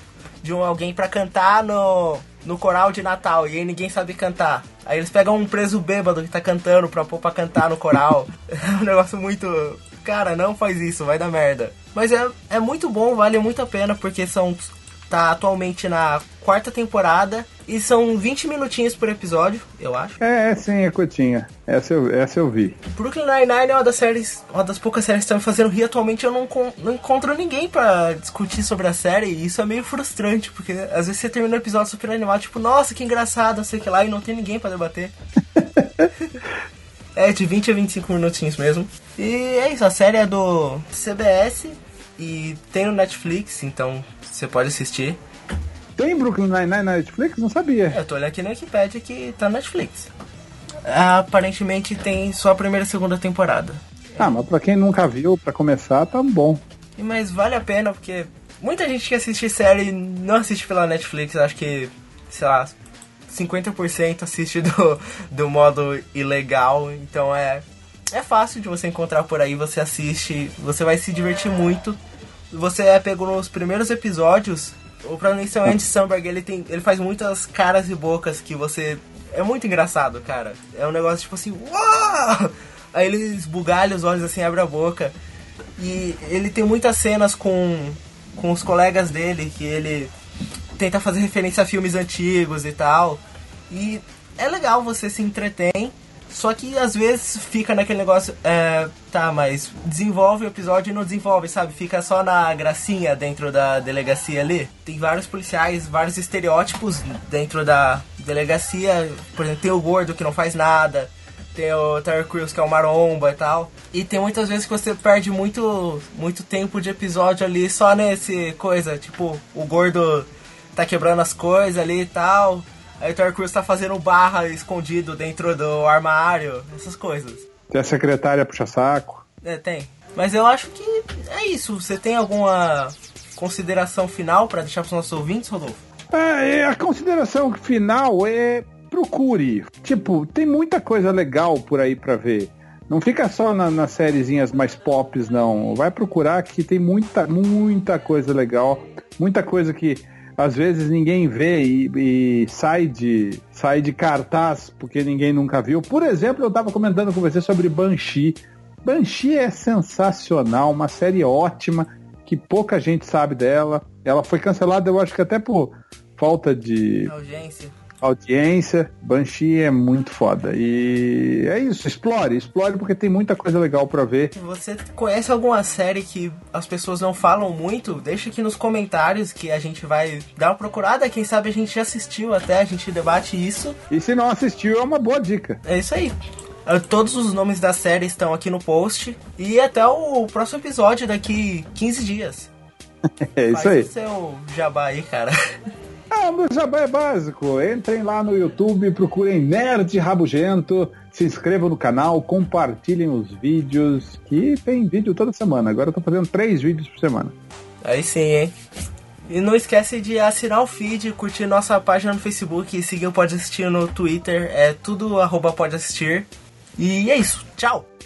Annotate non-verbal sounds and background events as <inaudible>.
de um alguém para cantar no, no coral de Natal e aí ninguém sabe cantar. Aí eles pegam um preso bêbado que tá cantando pra pôr pra cantar no coral. <laughs> é um negócio muito. Cara, não faz isso, vai dar merda. Mas é, é muito bom, vale muito a pena, porque são. tá atualmente na quarta temporada E são 20 minutinhos por episódio, eu acho. É, é sim, é curtinha. Essa eu, essa eu vi. Brooklyn Nine-Nine é uma das séries, uma das poucas séries que estão me fazendo rir atualmente. Eu não, não encontro ninguém pra discutir sobre a série. E isso é meio frustrante, porque às vezes você termina o episódio super animado, tipo, nossa, que engraçado, não sei o que lá, e não tem ninguém pra debater. <laughs> é de 20 a 25 minutinhos mesmo. E é isso, a série é do CBS e tem no Netflix, então você pode assistir. Tem Brooklyn Nine-Nine na Netflix? Não sabia. Eu tô olhando aqui no Wikipedia que tá no Netflix. Aparentemente tem só a primeira e segunda temporada. Ah, mas pra quem nunca viu, pra começar, tá bom. Mas vale a pena porque muita gente que assiste série não assiste pela Netflix. Acho que, sei lá, 50% assiste do, do modo ilegal. Então é, é fácil de você encontrar por aí. Você assiste, você vai se divertir muito. Você é pego nos primeiros episódios. O o Andy Samberg, ele, tem, ele faz muitas caras e bocas que você. É muito engraçado, cara. É um negócio tipo assim, uau! Aí ele esbugalha os olhos assim, abre a boca. E ele tem muitas cenas com, com os colegas dele, que ele tenta fazer referência a filmes antigos e tal. E é legal, você se entretém. Só que às vezes fica naquele negócio, é, tá, mas desenvolve o episódio e não desenvolve, sabe? Fica só na gracinha dentro da delegacia ali. Tem vários policiais, vários estereótipos dentro da delegacia. Por exemplo, tem o gordo que não faz nada, tem o Terry Crews que é o maromba e tal. E tem muitas vezes que você perde muito, muito tempo de episódio ali só nesse coisa, tipo, o gordo tá quebrando as coisas ali e tal. Aí o Terry Crews tá fazendo barra escondido dentro do armário, essas coisas. Tem a secretária puxa-saco. É, tem. Mas eu acho que é isso. Você tem alguma consideração final pra deixar pros nossos ouvintes, Rodolfo? É, a consideração final é procure. Tipo, tem muita coisa legal por aí pra ver. Não fica só na- nas sériezinhas mais pops, não. Vai procurar que tem muita, muita coisa legal. Muita coisa que às vezes ninguém vê e, e sai, de, sai de cartaz porque ninguém nunca viu. Por exemplo, eu tava comentando com você sobre Banshee. Banshee é sensacional, uma série ótima que pouca gente sabe dela. Ela foi cancelada, eu acho que até por falta de Audiência. Audiência. Banshee é muito foda. E é isso, explore, explore porque tem muita coisa legal pra ver. Se você conhece alguma série que as pessoas não falam muito, deixa aqui nos comentários que a gente vai dar uma procurada. Quem sabe a gente já assistiu até, a gente debate isso. E se não assistiu, é uma boa dica. É isso aí. Ah, Todos os nomes da série estão aqui no post. E até o próximo episódio daqui 15 dias. <laughs> É isso Faz aí. o seu jabá aí, cara. <laughs> Ah, meu jabá é básico. Entrem lá no YouTube, procurem Nerd Rabugento, se inscrevam no canal, compartilhem os vídeos, que tem vídeo toda semana. Agora eu tô fazendo três vídeos por semana. Aí sim, hein? E não esquece de assinar o feed, curtir nossa página no Facebook e seguir o Pode Assistir no Twitter. É tudo arroba Pode Assistir. E é isso. Tchau!